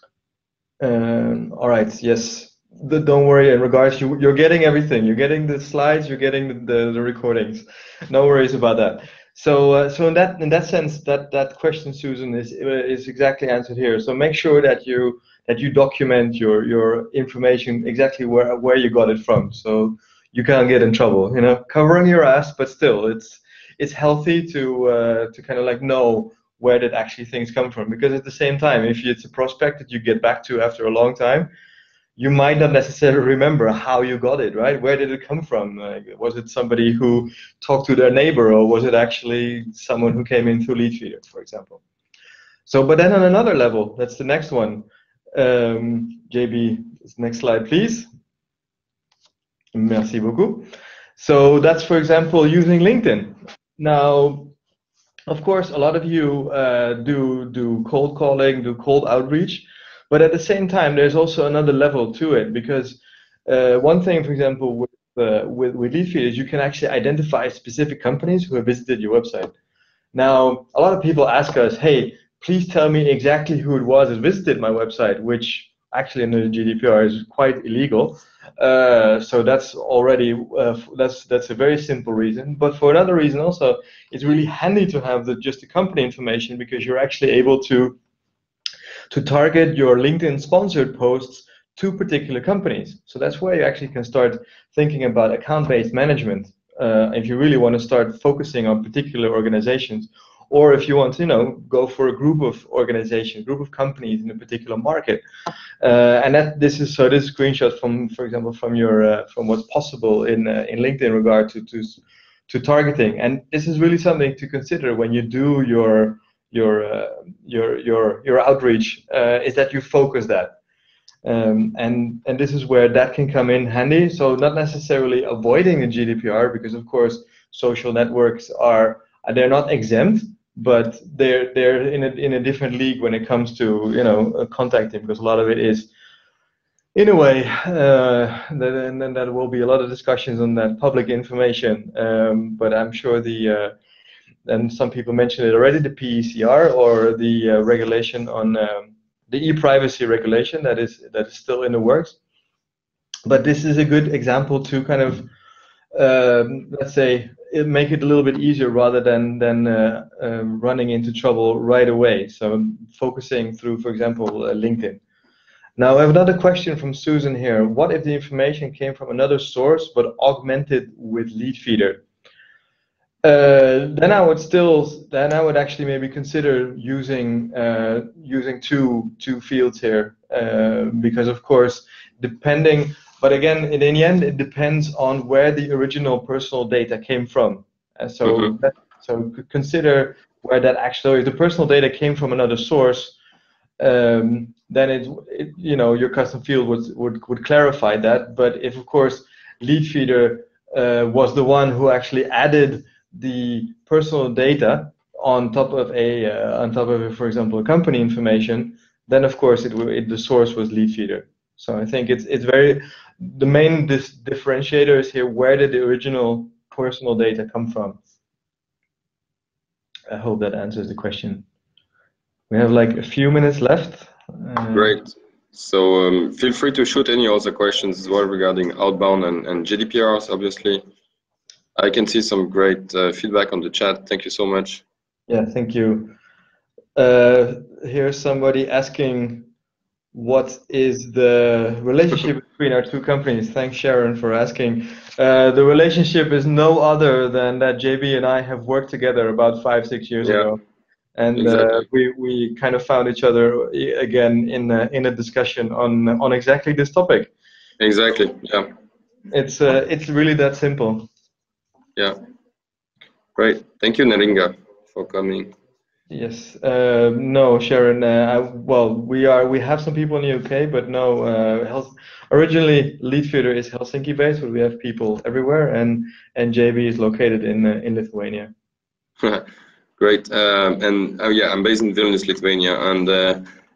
Um, all right, yes. The, don't worry, in regards, you, you're getting everything. You're getting the slides, you're getting the, the, the recordings. No worries about that. So, uh, so in that in that sense, that that question, Susan, is is exactly answered here. So make sure that you that you document your your information exactly where where you got it from, so you can't get in trouble. You know, covering your ass, but still, it's it's healthy to uh, to kind of like know where did actually things come from because at the same time, if it's a prospect that you get back to after a long time, you might not necessarily remember how you got it, right? Where did it come from? Like, was it somebody who talked to their neighbor, or was it actually someone who came in through Leadfeeder, for example? So, but then on another level, that's the next one. Um, JB, next slide, please. Merci beaucoup. So that's, for example, using LinkedIn. Now, of course, a lot of you uh, do do cold calling, do cold outreach, but at the same time, there's also another level to it because uh, one thing, for example, with uh, with, with Leadfeed is you can actually identify specific companies who have visited your website. Now, a lot of people ask us, hey, please tell me exactly who it was that visited my website, which actually under the GDPR is quite illegal. Uh, so that's already uh, that's that's a very simple reason. But for another reason also, it's really handy to have the just the company information because you're actually able to to target your LinkedIn sponsored posts to particular companies. So that's where you actually can start thinking about account-based management. Uh, if you really want to start focusing on particular organizations or if you want to, you know, go for a group of organizations, group of companies in a particular market. Uh, and that this is so this screenshot from, for example, from your uh, from what's possible in uh, in LinkedIn in regard to to to targeting. And this is really something to consider when you do your your uh, your your your outreach uh, is that you focus that. Um, and and this is where that can come in handy. So not necessarily avoiding the GDPR because of course social networks are they're not exempt, but they're they're in a in a different league when it comes to you know contacting because a lot of it is in a way, uh, and then there will be a lot of discussions on that public information. Um, but I'm sure the uh, and some people mentioned it already, the PECR or the uh, regulation on um, the e-privacy regulation that is that is still in the works. But this is a good example to kind of um, let's say it make it a little bit easier rather than than uh, um, running into trouble right away. So I'm focusing through, for example, uh, LinkedIn. Now I have another question from Susan here. What if the information came from another source but augmented with Leadfeeder? Uh, then I would still, then I would actually maybe consider using uh, using two two fields here uh, because of course depending, but again in, the end it depends on where the original personal data came from. so mm -hmm. that, so consider where that actually if the personal data came from another source, um, then it, it, you know your custom field would, would would clarify that. But if of course Leadfeeder uh, was the one who actually added the personal data on top of a uh, on top of for example a company information, then of course it, it the source was Leadfeeder. So I think it's it's very the main dis differentiator is here. Where did the original personal data come from? I hope that answers the question. We have like a few minutes left. Uh, Great. So um, feel free to shoot any other questions as well regarding outbound and, and GDPRs, obviously. I can see some great uh, feedback on the chat. Thank you so much. Yeah, thank you. Uh, here's somebody asking what is the relationship between our two companies. Thanks, Sharon, for asking. Uh, the relationship is no other than that JB and I have worked together about five, six years yeah. ago and uh, exactly. uh, we we kind of found each other again in a, in a discussion on on exactly this topic. Exactly. Yeah. It's uh, it's really that simple. Yeah. Great. Thank you, Neringa, for coming. Yes. Uh, no, Sharon. Uh, I, well, we are. We have some people in the UK, but no. Uh, health, originally, Leadfeeder is Helsinki based, but we have people everywhere, and and JB is located in uh, in Lithuania. Great. Um, and uh, yeah, I'm based in Vilnius, Lithuania. And uh,